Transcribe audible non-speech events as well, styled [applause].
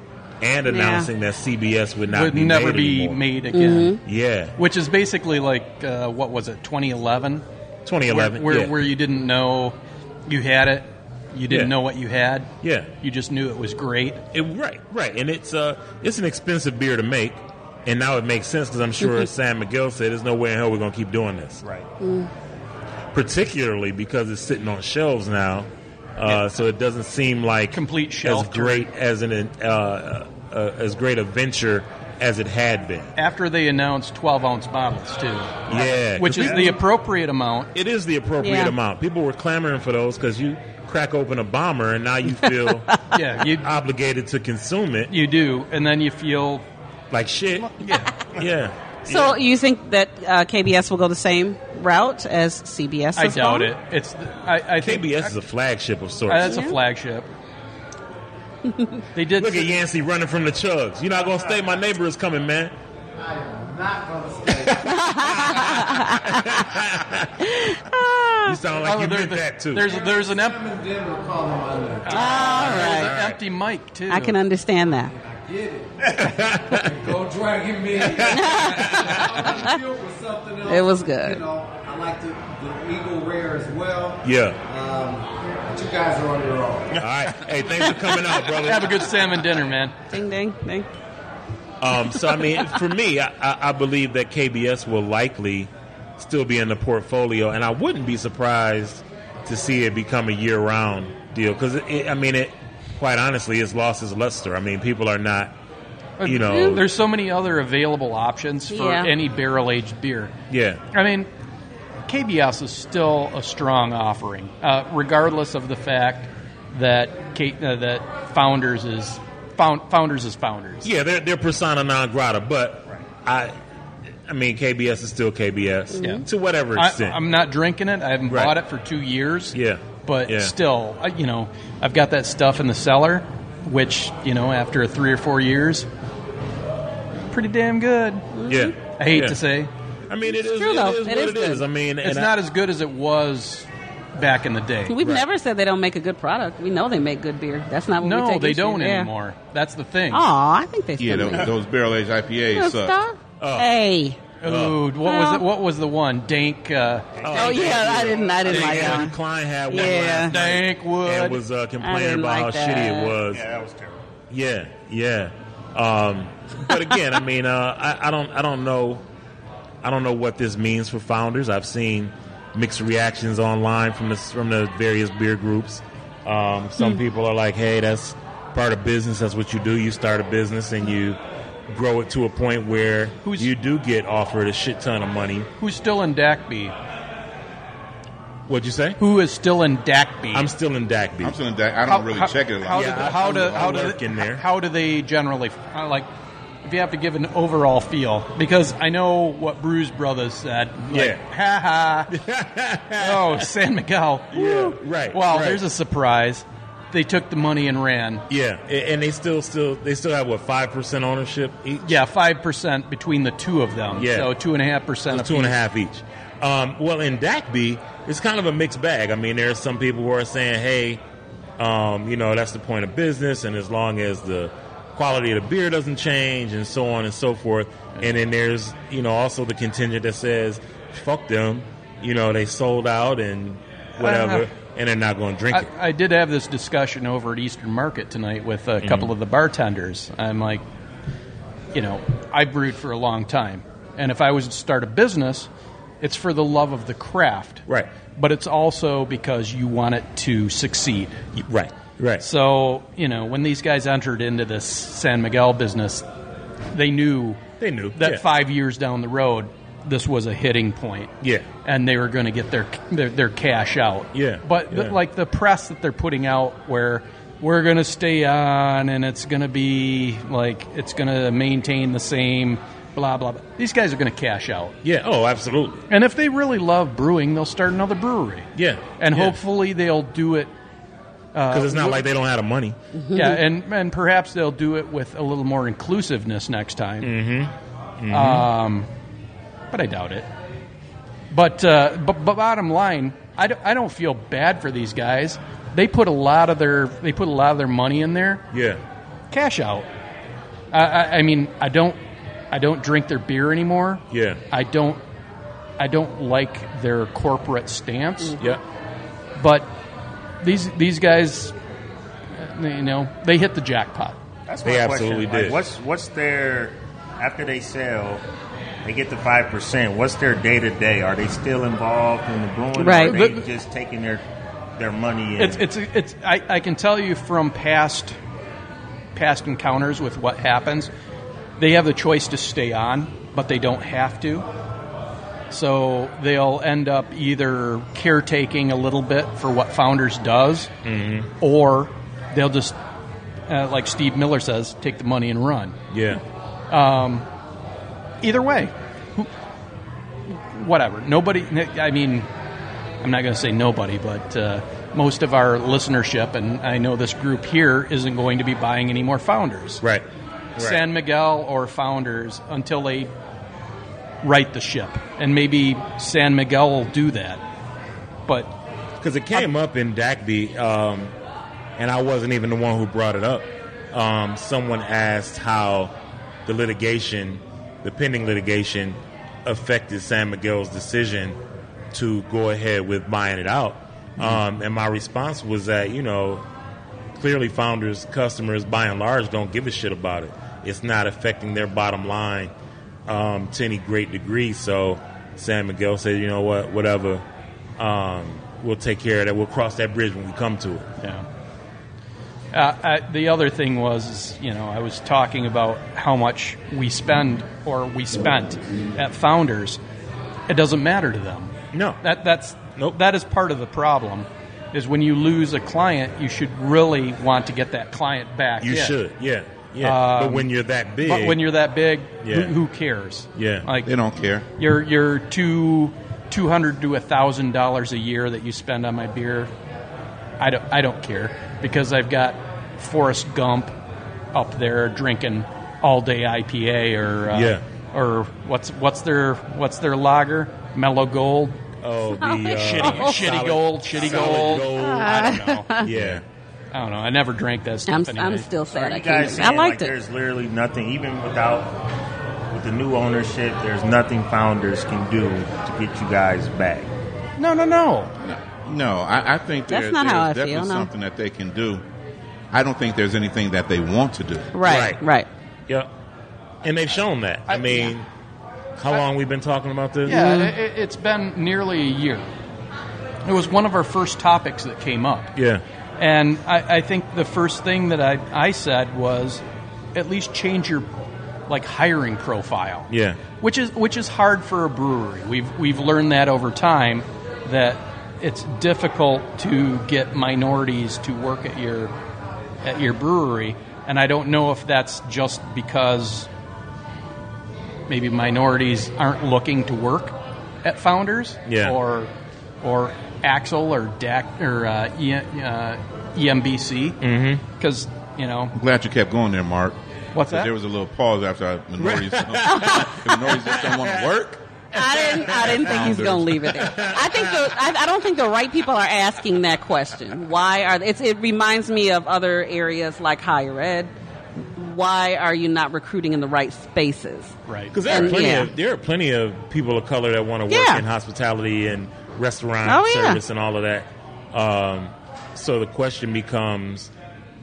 and announcing that CBS would not Would be never made be anymore. made again. Mm-hmm. Yeah, Which is basically like uh, what was it, 2011? 2011. where, where, yeah. where you didn't know you had it, you didn't Yeah. know what you had, yeah, you just knew it was great. It- right, right, and it's uh, it's an expensive beer to make, and now it makes sense because I'm sure [laughs] as Sam McGill said, "There's no way in hell we're going to keep doing this." Right. particularly because it's sitting on shelves now, uh, so it doesn't seem like Complete as shelf great as an uh, uh, as great a venture as it had been. After they announced 12 ounce bottles too, Yeah, 'cause which is people- the appropriate amount. [laughs] it is the appropriate Yeah. amount. People were clamoring for those because you crack open a bomber and now [laughs] you feel Yeah, you obligated to consume it you do, and then you feel like shit. yeah. [laughs] Yeah, So you think that uh, KBS will go the same route as CBS? I has gone? doubt it. It's I, I think KBS is a flagship of Uh, that's sorts. a flagship. they did. Look at say- Yancey running from the chugs. You're not gonna stay. My neighbor is coming, man. [laughs] You sound like Oh, you there- meant that too. There's there's an, em- All right. an empty mic too. I can understand that. Go drag him in. I'm filled with something else. It was good. You know, I like the, the Eagle Rare as well. yeah. Um, but you guys are on your own. All right. Hey, thanks for coming out, brother. have a good salmon dinner, man. Ding, ding, ding. Um, so I mean, for me, I, I, I believe that KBS will likely still be in the portfolio, and I wouldn't be surprised to see it become a year-round deal. Because I mean, it quite honestly, it's lost its luster. I mean, people are not, [laughs] you know, There's so many other available options for Yeah. any barrel aged beer. yeah, I mean, KBS is still a strong offering, uh, regardless of the fact that K uh, that Founders is found, Founders is Founders. yeah, they're they're persona non grata, but I. I mean, KBS is still KBS Yeah. to whatever I, extent. I'm not drinking it. I haven't Right. bought it for two years. Yeah. but Yeah. still, I, you know, I've got that stuff in the cellar, which you know, after three or four years, pretty damn good. yeah, I hate Yeah. to say, I mean, it is. true, though. It is It what is it is. good. I mean, it's and I- not as good as it was back in the day. We've never said they don't make a good product. We know they make good beer. That's not what we No, take they issue don't with. Yeah. Oh. anymore. That's the thing. Aw, I think they still Yeah, make those, those barrel aged IPAs good suck. stuff. Oh. Hey. Ooh, what was Well- it? What was the one? Dank, uh, Oh, yeah, I didn't. I didn't Dave like that. Gordon one. Klein had one Yeah. last night Dankwood. and was uh, I complaining didn't about like how that. shitty it was. Yeah, that was terrible. Yeah, yeah. Um, but again, I mean, uh, I, I don't, I don't know, I don't know what this means for founders. I've seen mixed reactions online from the from the various beer groups. Um, some Hmm. people are like, "Hey, that's part of business. That's what you do. You start a business and you grow it to a point where you do get offered a shit ton of money." Who's still in DACB? What'd you say? Who is still in DACB? I'm still in DACB. I'm still in DACB. I don't really check it a lot. How, do- Yeah, I- how, I do, work- I how, do, work in there. how do they generally, how, like, if you have to give an overall feel? Because I know what Bruce Brothers said. Like, [laughs] ha ha. oh, San Miguel. Yeah, right. Wow, right. there's a surprise. They took the money and ran. Yeah, a- and they still still they still have what five percent ownership E, each. Yeah, five percent between the two of them. Yeah. so two and a half percent. So two and a half each. Um, well, in DACB, it's kind of a mixed bag. I mean, there's some people who are saying, hey, um, you know, that's the point of business, and as long as the quality of the beer doesn't change, and so on and so forth. And then there's, you know, also the contingent that says, fuck them, you know, they sold out and whatever, Uh, and they're not going to drink it. I, I did have this discussion over at Eastern Market tonight with a Mm-hmm. couple of the bartenders. I'm like, you know, I brewed for a long time, and if I was to start a business, it's for the love of the craft, right? But it's also because you want it to succeed, right? Right. So you know, when these guys entered into this San Miguel business, they knew They knew that yeah. five years down the road, this was a hitting point. Yeah. and they were going to get their, their their cash out. Yeah, but The, yeah. like the press that they're putting out, where we're going to stay on and it's going to be like it's going to maintain the same. Blah blah. blah. These guys are going to cash out, Yeah. Oh, absolutely. and if they really love brewing, they'll start another brewery. Yeah. and uh, Yeah. hopefully they'll do it Because it's not wi- like they don't have the money. [laughs] yeah, and and perhaps they'll do it with a little more inclusiveness next time. Mm-hmm. Mhm. Um, but I doubt it. But uh, but, but bottom line, I don't, I don't feel bad for these guys. They put a lot of their they put a lot of their money in there. Yeah. Cash out. I, I, I mean, I don't I don't drink their beer anymore. Yeah. I don't I don't like their corporate stance. Yeah. But these these guys, uh, you know, they hit the jackpot. That's my question. Like, what's what's their after they sell? They get the five percent. What's their day to day? Are they still involved in the brewing? Right. Or are they But- just taking their their money. And, It's it's it's. I, I can tell you from past past encounters with what happens. They have the choice to stay on, but they don't have to. So they'll end up either caretaking a little bit for what Founders does, or they'll just, uh, like Steve Miller says, take the money and run. Yeah. Um, either way, who, whatever. Nobody. I mean, I'm not going to say nobody, but uh, most of our listenership, and I know this group here isn't going to be buying any more founders. Right. San Miguel or founders until they right the ship, and maybe San Miguel will do that. But because it came up in DACB, um, and I wasn't even the one who brought it up. Um, someone asked how the litigation, the pending litigation, affected San Miguel's decision to go ahead with buying it out. Um, and my response was that you know, clearly founders, customers by and large don't give a shit about it. It's not affecting their bottom line um, to any great degree. So San Miguel said, you know what, whatever. Um, we'll take care of that. We'll cross that bridge when we come to it. Yeah. Uh, I, the other thing was, is, you know, I was talking about how much we spend or we spent at Founders. It doesn't matter to them. No. That that's that is part of the problem. Is when you lose a client, you should really want to get that client back. You in. should, yeah, yeah. but Um, when you're that big, But when you're that big, Yeah. who, who cares? Yeah. like They don't care. Your your two two hundred to thousand dollars a year that you spend on my beer, I don't I don't care because I've got Forrest Gump up there drinking all day IPA or uh, Yeah. or what's what's their what's their lager Mellow Gold. Oh, the shitty, [laughs] uh, shitty solid- gold, shitty solid gold. gold. I don't [laughs] know. Yeah. I don't know. I never drank that stuff. I'm, anyway. eh? I'm still sad. Are I you can't. guys drink. I saying, liked like, it. there's literally nothing, even without with the new ownership, there's nothing founders can do to get you guys back. No, no, no. No, I, I think That's there, not there's how I definitely feel, no. something that they can do. I don't think there's anything that they want to do. Right, right. Yeah. And they've shown that. I, mean, how long we've been talking about this? Yeah, it, it's been nearly a year. It was one of our first topics that came up. Yeah. And I, I think the first thing that I, I said was at least change your like hiring profile. Yeah. Which is which is hard for a brewery. We've we've learned that over time that it's difficult to get minorities to work at your at your brewery and I don't know if that's just because maybe minorities aren't looking to work at founders Yeah. or or Axel or DAC or uh, e, uh, EMBC Mhm. because you know I'm glad you kept going there, Mark. What's 'Cause that? There was a little pause after I, [laughs] [laughs] minorities. if minorities just don't want to work. [laughs] I didn't. I didn't think he was going to leave it there. I think the. I, I don't think the right people are asking that question. Why are it's? It reminds me of other areas like higher ed. Why are you not recruiting in the right spaces? Right. Because there are And, plenty yeah. of there are plenty of people of color that want to work Yeah. in hospitality and restaurant Oh, yeah. service and all of that. Um, so the question becomes,